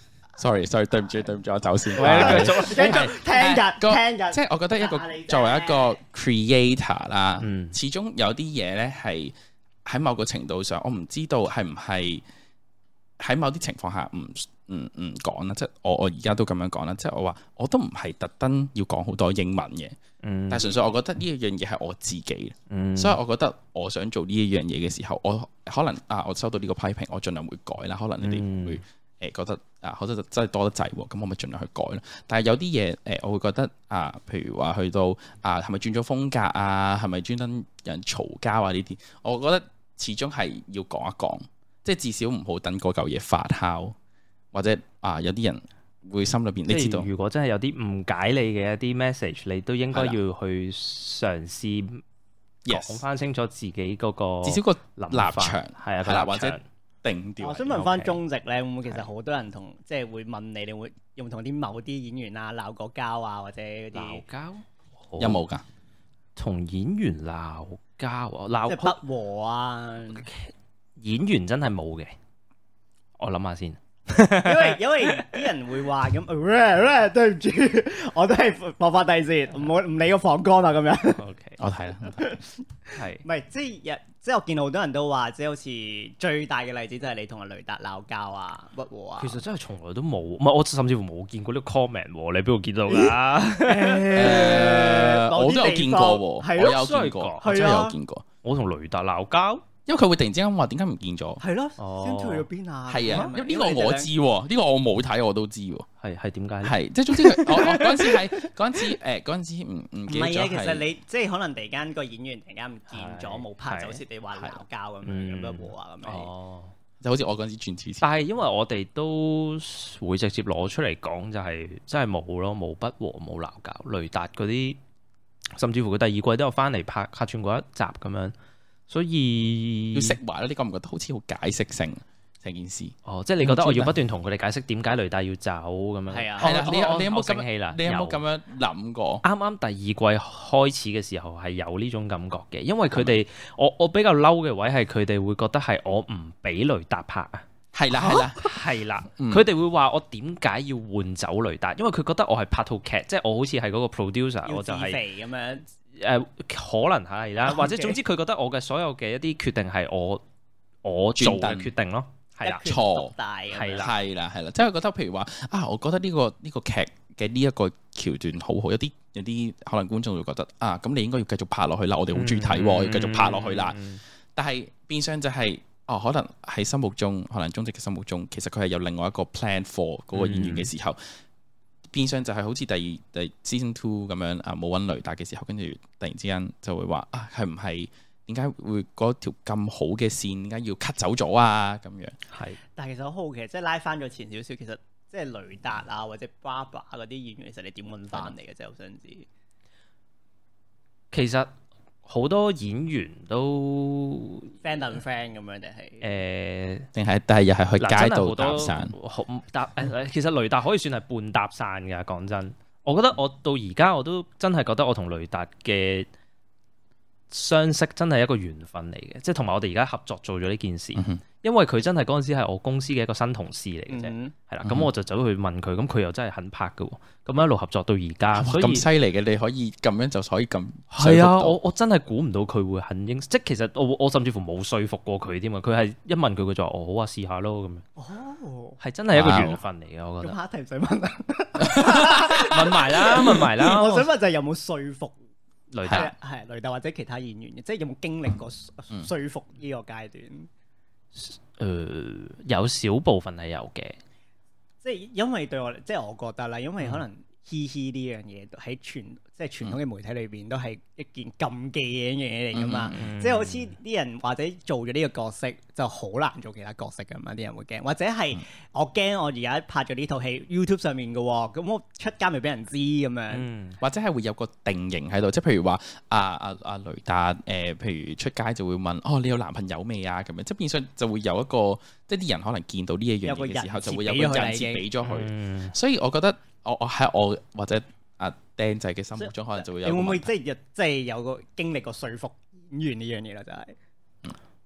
sorry sorry，對唔住對唔住，我走先。喂，繼續繼續聽日個聽日，即係我覺得一個打你啫作為一個 creator 啦，嗯始終有啲嘢咧係喺某個程度上，我唔知道係唔係喺某啲情況下唔唔唔講啦。即係我我而家都咁樣講啦，即係我話我都唔係特登要講好多英文嘅，嗯但係純粹我覺得呢一樣嘢係我自己。嗯所以我覺得我想做呢一樣嘢嘅時候，我可能啊，我收到呢個批評，我盡量會改啦。可能你嗯哋會誒、覺得啊，可能真係多得滯喎，咁我咪盡量去改咯。但係有啲嘢誒，我會覺得啊，譬如話去到啊，係咪轉咗風格啊，係咪專登有人嘈交啊呢啲，我覺得始終係要講一講，即係至少唔好等嗰嚿嘢發酵，或者啊有啲人會心裏邊你知即道係。如果真係有啲誤解你嘅一啲 message，你都應該係要啦去嘗試 Yes 講翻清楚自己嗰個至少個諗立法場係啊，係啦，個或立場者定調。啊我想問翻 OK 中直咧，會唔會其實好多人同即係會問你，你會用同啲某啲演員啊鬧過交啊，或者嗰啲交有冇㗎？同演員鬧交啊？即鬧係不和啊？ 演員真係冇嘅，我諗下 先。因為因為啲人會話咁， 呃喂喂對唔住， 我都係放翻低先，唔好唔理個房間啦咁樣。 O K，我睇啦，我睇係唔係即係日即係我見好多人都話，即係好似最大嘅例子就係你同阿雷達鬧交啊、不和啊。其實真係從來都冇，唔係我甚至乎冇見過呢個 comment 喎，你邊度見到誒，㗎？某呃我啲都有地見過方喎，我係咯有真係見過，㗎我真係係啊有見過，我同雷達鬧交，因為佢會突然之間話點解唔見咗，係咯，哦先退咗邊啊？係啊，咁呢個我知，喎，呢個我冇睇我都知喎，係係點解咧？係即係總之佢我 我嗰陣時係嗰陣時誒嗰陣時唔唔唔記得係啊，其咗實係你即係可能突然間個演員突然間唔見咗係冇拍，係就好似你話鬧交咁樣嗯咁樣和啊咁樣。哦。就好似我嗰陣時轉主持，但係因為我哋都會直接攞出嚟講，就係真係冇咯，冇不和，冇鬧交。雷達嗰啲，甚至乎佢第二季都有翻嚟拍客串嗰一集咁樣，所嗯以要釋懷啦，呢個唔覺得好似好解釋性成件事？哦，即係你覺得我要不斷同佢哋解釋點解雷達要走咁樣。係啊啊哦係啦，你我有你有冇我咁醒起啦啊樣？你有冇咁樣諗過？啱啱第二季開始嘅時候係有呢種感覺嘅，因為佢哋我我比較嬲嘅位係佢哋會覺得係我唔俾雷達拍啊。係啦係啦，係啦，嗯佢哋會話我點解要換走雷達？因為佢覺得我係拍套劇，即係我好似係嗰個 producer，要我自就係、肥咁樣，誒、可能係啦，或者 Okay 總之佢覺得我嘅所有嘅一啲決定係我我做轉嘅燈決定咯，係啦一，拳錯獨大咁樣係啦係啦係啦，即係覺得譬如話啊，我覺得呢、個呢、個劇嘅呢一個橋段好好，有啲有啲可能觀眾會覺得啊，咁你應該要繼續拍落去啦，我哋好中意睇喎，要繼續拍落去啦。嗯。但係變相就係、哦，可能喺心目中，可能中職嘅心目中，其實佢係有另外一個 plan for 嗰個演嗯員嘅時候，變相就係好似第二第 season two 咁樣啊，冇揾雷達嘅時候，跟住突然之間就會話啊，係唔係點解會嗰條咁好嘅線點解要 cut 走咗啊？咁樣係但係其實我好奇，即係拉翻咗前少少，其實即係雷達啊或者 Barbara 嗰啲演員，其實你點揾翻嚟嘅啫？我想知。其實好多演員都 friend 等 friend 咁樣定係？誒定係第二日係去嗱，真街係好度多啊搭散，好嗯搭誒其實雷達可以算係半搭散㗎，講真，我覺得我到而家我都真係覺得我同雷達嘅相識真係一個緣分嚟嘅，即係同埋我哋而家合作做咗呢件事，嗯哼因為佢真係嗰陣時係我公司嘅一個新同事嚟嘅啫，嗯係啦、嗯咁我就走去問佢，咁佢又真係肯拍嘅喎，咁一路合作到而家，所以咁犀利嘅，你可以咁樣就可以咁係說啊，服到我我真係估唔到佢會肯應，即係其實我我甚至乎冇說服過佢添啊！佢係一問佢佢就話：哦，好啊，試下咯咁樣，哦，係真係一個哇緣分嚟嘅，我覺咁得。下一題唔使問啦。問埋 啦，問埋啦，我想問就係有冇說服啊雷係達啊係雷達或者其他演員嘅，即係有冇經歷過嗯說服呢個階段？誒有少部分係有嘅，即係因為對我嚟，即係我覺得啦，因嗯為可能嘻嘻呢樣嘢喺傳即係傳統嘅媒體裏邊都係一件禁忌嘅嘢嚟噶嘛。嗯即係好似啲人或者做咗呢個角色就好難做其他角色咁嘛，啲人會驚，或者係嗯我驚我而家拍咗呢套戲 YouTube 上面嘅喎，咁我出街咪俾人知咁樣。嗯，或者係會有個定型喺度，即係譬如話啊啊啊雷達誒、呃譬如出街就會問哦，你有男朋友未啊？咁樣即係變相就會有一個，即係啲人可能見到呢一樣有個嘢嘅時候，人設就會有個人設俾俾咗佢。嗯所以我覺得我我喺我或者阿釘仔嘅心目中，可能就會你有會個唔會問即係有即係有個經歷過說服演員呢樣嘢啦？就係